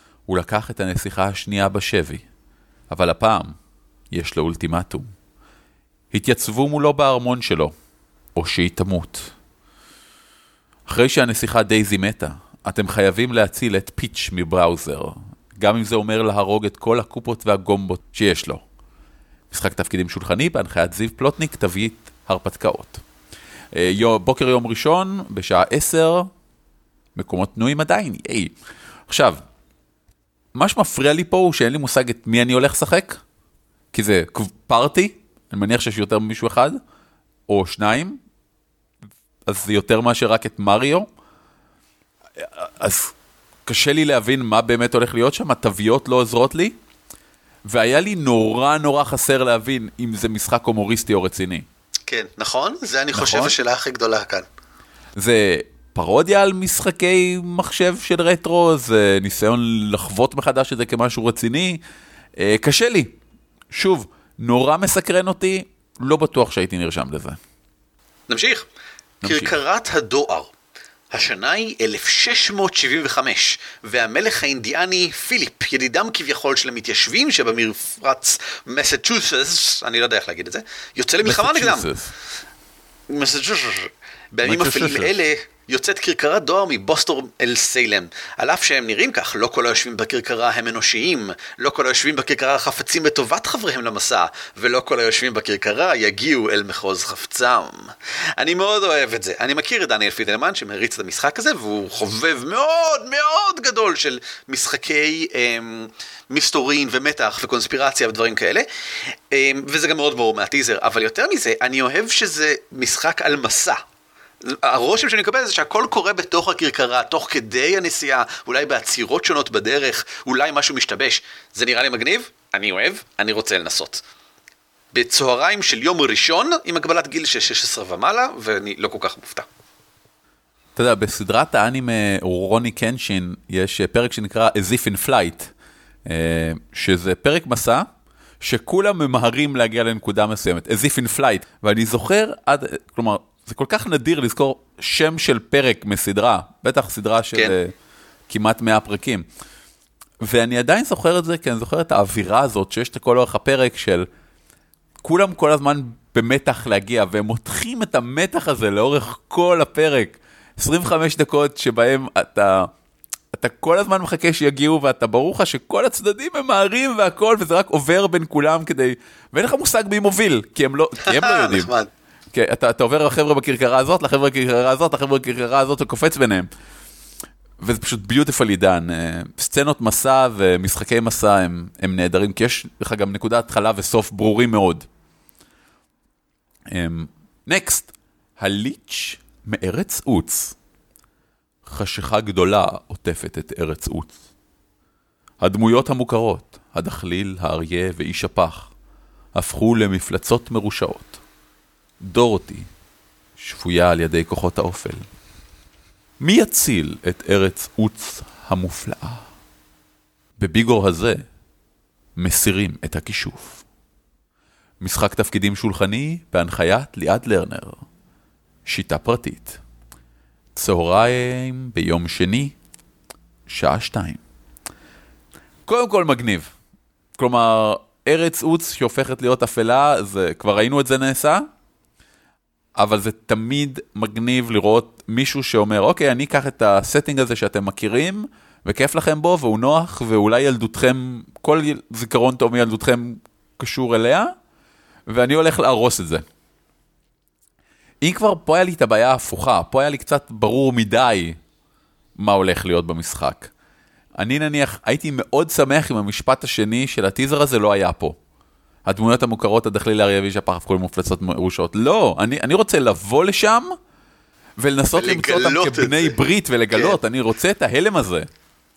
הוא לקח את הנסיכה השנייה בשבי, אבל הפעם יש לו אולטימטום. התייצבו מולו בארמון שלו, או שהיא תמות. אחרי שהנסיכה דייזי מתה, אתם חייבים להציל את פיץ' מבראוזר, גם אם זה אומר להרוג את כל הקופות והגומבות שיש לו. משחק תפקידים שולחני בהנחיית זיו פלוטניק, תווית הרפתקאות. אה, בוקר יום ראשון, בשעה 10, מקומות פנויים עדיין, ייי. עכשיו, מה שמפריע לי פה הוא שאין לי מושג את מי אני הולך לשחק, כי זה פארטי, אני מניח שיש יותר ממישהו אחד, או שניים, אז זה יותר מאשר רק את מריו. אז קשה לי להבין מה באמת הולך להיות שם, התוויות לא עוזרות לי, והיה לי נורא נורא חסר להבין אם זה משחק הומוריסטי או רציני. כן, נכון? זה אני נכון? חושב השאלה הכי גדולה כאן. זה פרודיה על משחקי מחשב של רטרו, זה ניסיון לחוות מחדש את זה כמשהו רציני. אה, קשה לי. שוב, נורא מסקרן אותי, לא בטוח שהייתי נרשם לזה. נמשיך. נמשיך. כרכרת הדואר. השנה היא 1675, והמלך האינדיאני פיליפ, ידידם כביכול של המתיישבים שבמפרץ מסצ'וסס, אני לא יודע איך להגיד את זה, יוצא למלחמה נגדם. מסצ'וסס. בימים אפלים אלה יוצאת כרכרת דואר מבוסטור אל סיילם. על אף שהם נראים כך, לא כל היושבים בכרכרה הם אנושיים, לא כל היושבים בכרכרה חפצים לטובת חבריהם למסע, ולא כל היושבים בכרכרה יגיעו אל מחוז חפצם. אני מאוד אוהב את זה. אני מכיר את דניאל פידלמן שמריץ את המשחק הזה, והוא חובב מאוד מאוד גדול של משחקי אמ, מסתורין ומתח וקונספירציה ודברים כאלה, אמ, וזה גם מאוד ברור מהטיזר, אבל יותר מזה, אני אוהב שזה משחק על מסע. הרושם שאני מקבל זה שהכל קורה בתוך הכרכרה, תוך כדי הנסיעה, אולי בעצירות שונות בדרך, אולי משהו משתבש. זה נראה לי מגניב, אני אוהב, אני רוצה לנסות. בצהריים של יום ראשון, עם הגבלת גיל של 16 ומעלה, ואני לא כל כך מופתע. אתה יודע, בסדרת האנימה רוני קנשין, יש פרק שנקרא As If in Flight, אה, שזה פרק מסע, שכולם ממהרים להגיע לנקודה מסוימת, As If in Flight, ואני זוכר עד, כלומר, זה כל כך נדיר לזכור שם של פרק מסדרה, בטח סדרה של כן. uh, כמעט 100 פרקים. ואני עדיין זוכר את זה, כי אני זוכר את האווירה הזאת שיש את כל אורך הפרק של כולם כל הזמן במתח להגיע, והם מותחים את המתח הזה לאורך כל הפרק. 25 דקות שבהם אתה, אתה כל הזמן מחכה שיגיעו, ואתה ברור לך שכל הצדדים ממהרים והכל, וזה רק עובר בין כולם כדי... ואין לך מושג מי מוביל, כי הם לא, כי הם לא יודעים. כן, אתה, אתה עובר לחבר'ה בכרכרה הזאת, לחבר'ה בכרכרה הזאת, לחבר'ה בכרכרה הזאת, אתה קופץ ביניהם. וזה פשוט ביוטיפולי דן. סצנות מסע ומשחקי מסע הם, הם נהדרים, כי יש לך גם נקודת התחלה וסוף ברורים מאוד. נקסט, um, הליץ' מארץ עוץ. חשיכה גדולה עוטפת את ארץ עוץ. הדמויות המוכרות, הדחליל, האריה ואיש הפח, הפכו למפלצות מרושעות. דורותי, שבויה על ידי כוחות האופל. מי יציל את ארץ עוץ המופלאה? בביגור הזה מסירים את הכישוף. משחק תפקידים שולחני בהנחיית ליעד לרנר. שיטה פרטית. צהריים ביום שני, שעה שתיים. קודם כל מגניב. כלומר, ארץ עוץ שהופכת להיות אפלה, זה, כבר ראינו את זה נעשה, אבל זה תמיד מגניב לראות מישהו שאומר, אוקיי, אני אקח את הסטינג הזה שאתם מכירים, וכיף לכם בו, והוא נוח, ואולי ילדותכם, כל זיכרון טוב מילדותכם קשור אליה, ואני הולך להרוס את זה. אם כבר פה היה לי את הבעיה ההפוכה, פה היה לי קצת ברור מדי מה הולך להיות במשחק. אני נניח, הייתי מאוד שמח אם המשפט השני של הטיזר הזה לא היה פה. הדמויות המוכרות, הדחליל האריה ויש הפחף כל מופלצות מרושות. לא, אני, אני רוצה לבוא לשם ולנסות למצוא אותם כבני זה. ברית ולגלות, כן. אני רוצה את ההלם הזה.